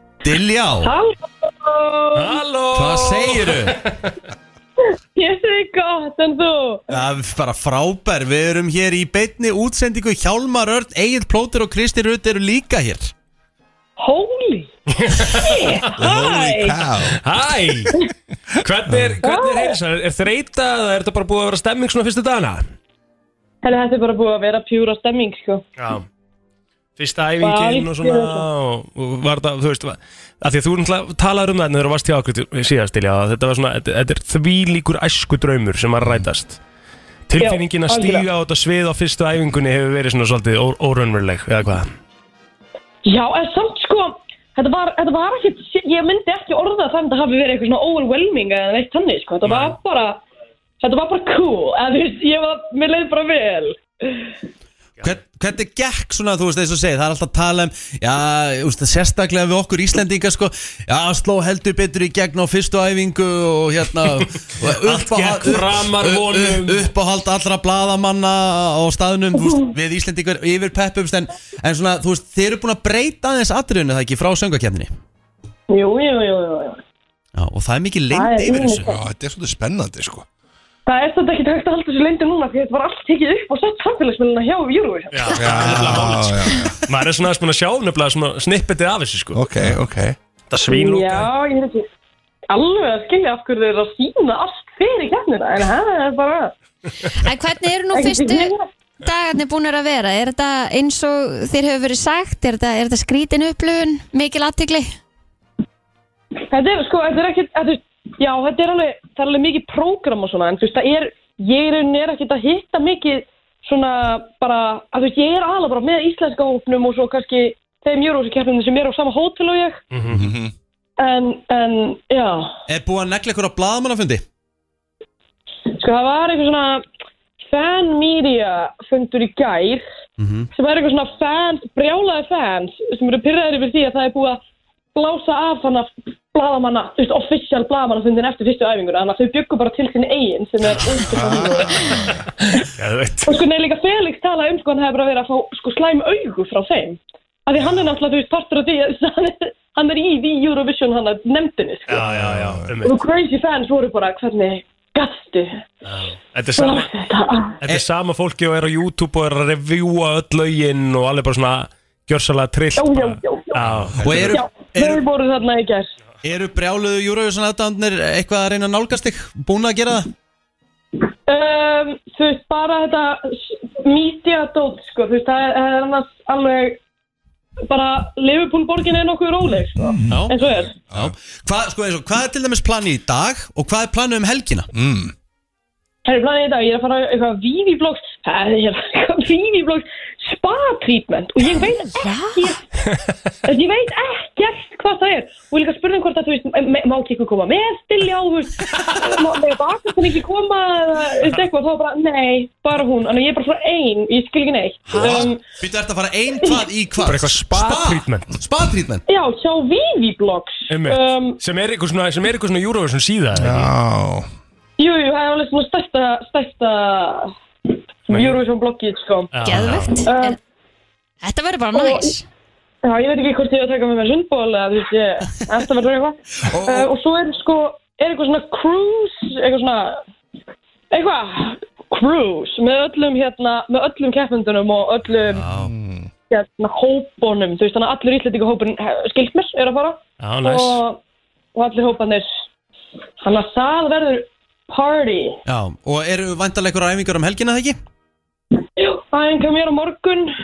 Diljá, Halló hvað segiru? Ég segi gott en þú Það er bara frábær, við erum hér í beinni útsendingu Hjálmar Örn, Egil Plóter og Kristi Rutt eru líka hér Holy Holy cow Hæ Hvernig er, hvernig er heilsan? Er þreita eða er þetta bara búið að vera stemming svona fyrstu dagana? Henni þetta er bara búið að vera pjúra stemming sko Já Fyrsta æfingin og svona og, og var það, þú veist, að því að þú náttúrulega talaður um það þegar þú varst hjá okkur til- síðast til já, þetta var svona, þetta, þetta er þvílíkur æsku draumur sem að rætast Tilfinningin Já, að stíga algjörlega. á þetta svið á fyrstu æfingunni hefur verið svona svolítið ó- óraunveruleg, eða hvað? Já, en samt sko Þetta var, þetta var ekkert, ég myndi ekki orða þannig að þetta hafi verið eitthvað svona overwhelming eða neitt þannig, sko, þetta var bara, þetta var bara cool, eða þú veist, ég var, mér leiði bara vel. Hvern, Hvernig gekk svona, þú veist, eins og segið, það er alltaf að tala um Já, þú veist, sérstaklega við okkur Íslendinga, sko Já, sló heldur betur í gegn á fyrstu æfingu og hérna og Allt uppáhald- gekk framar upp- vonum. upp- Uppáhald allra bladamanna á staðnum, þú veist, við Íslendingar yfir peppumst En, en svona, þú veist, þeir eru búin að breyta aðeins atriðinu, er það ekki, frá söngakefninni Jú, jú, jú, jú, jú. Já, og það er mikið Það lengt er yfir þessu ýmislegt. Já, þetta er svolítið spennandi, sko Það er þetta ekkert hægt að halda þessu lendi núna, því þetta var allt tekið upp og sett samfélagsmiðluna hjá Eurovision. Já, já, já, já. Maður er svona aðeins búin að sjá nefnilega svona snippetið af þessu sko Ok, ok Það svínlóka Já, ég er ekki alveg að skilja af hverju þeir eru að sína allt fyrir kemnina, en það er bara... En hvernig eru nú fyrstu dagarnir búinir að vera? Er þetta eins og þér hefur verið sagt? Er þetta, er þetta skrítin upplöfun? Mikil aðtigli? Þetta er sko, þetta er ekkert, þetta er, já, þetta er alveg, það er alveg mikið prógram og svona, en þú veist, það er, ég í rauninni er ekkert að hitta mikið svona bara, að þú veist, ég er alveg bara með íslenska hópnum og svo kannski þeim júrósikeppnum sem er á sama hótel og ég, en, en, já, Er búið að negla ykkur á bladamannafundi? sko, það var eitthvað svona fan media fundur í gær, Mhm. sem er eitthvað svona fans, brjálaði fans, sem eru pyrraðir yfir því að það er búið að blása af þannig að bladamanna, þú veist, official bladamanna fundin eftir fyrstu æfinguna, þannig að þau byggu bara til sinni eigin sem er undir Geðveikt. og sko neður líka Felix talaði um sko hann hefði bara verið að fá sko slæm augu frá þeim af því hann er náttúrulega, þú veist, partur af því að hann er- hann er í því Eurovision hann að nefndinni, sko Já, já, já, og um the crazy fans voru bara, hvernig gastu Þetta er sama Þetta er sama fólki og er á YouTube og er að revjúa öll lögin og alveg bara svona gjörsalega trillt já, já, bara. já, já, Og eru, Þau voru þarna í gær eru brjáluðu Eurovision aðdæmdnir eitthvað að reyna að nálgast þig? Búin að gera það? um, Þú veist, bara þetta Mídiadót, sko Þú veist, það er- það er annars alveg Bara, Liverpool borgin er nokkuð róleg sko. En svo er Mm. Já. Hvað, sko, eins og, hvað er til dæmis planið í dag og hvað er planið um helgina? Mm. Það er planið í dag, ég er að fara á eitthvað Viviblokks, það er hérna eitthvað Viviblokks spa-treatment og ég veit ekkert ég veit ekkert hvað það er og líka spurning hvort að þú veist m- m- má ekki ykkur koma með stilja og þú veist má með baka sem ekki koma eða þú veist eitthvað, þá var bara, nei, bara hún þannig að ég er bara frá ein, ég skil ekki neitt um, Býttu ert að fara ein hvað í hvað? Bara eitthvað spa-treatment Spa-treatment? Já, hjá Viviblokks um, sem er eitthvað svona, sem er eitthvað svona Eurovision síða Já Jú, jú, það er alveg svona stærsta stærsta Eurovision bloggið, sko Já. Geðveikt. um, Þetta verður bara næs Já, ég veit ekki hvort ég á að taka með mér sundból eða þú veist ég, þetta verður eitthvað uh, og svo er sko, er eitthvað svona cruise, eitthvað svona eitthvað, cruise með öllum hérna, með öllum keppendunum og öllum hérna, hópunum, þú veist þannig að allir íslendinga hópun skilt mér, er að fara Já, næs. og, og allir hópanir þannig að það verður party Já, og eru vandalega einhverjar æfingar um helgina það ekki? æfingar mér á morgun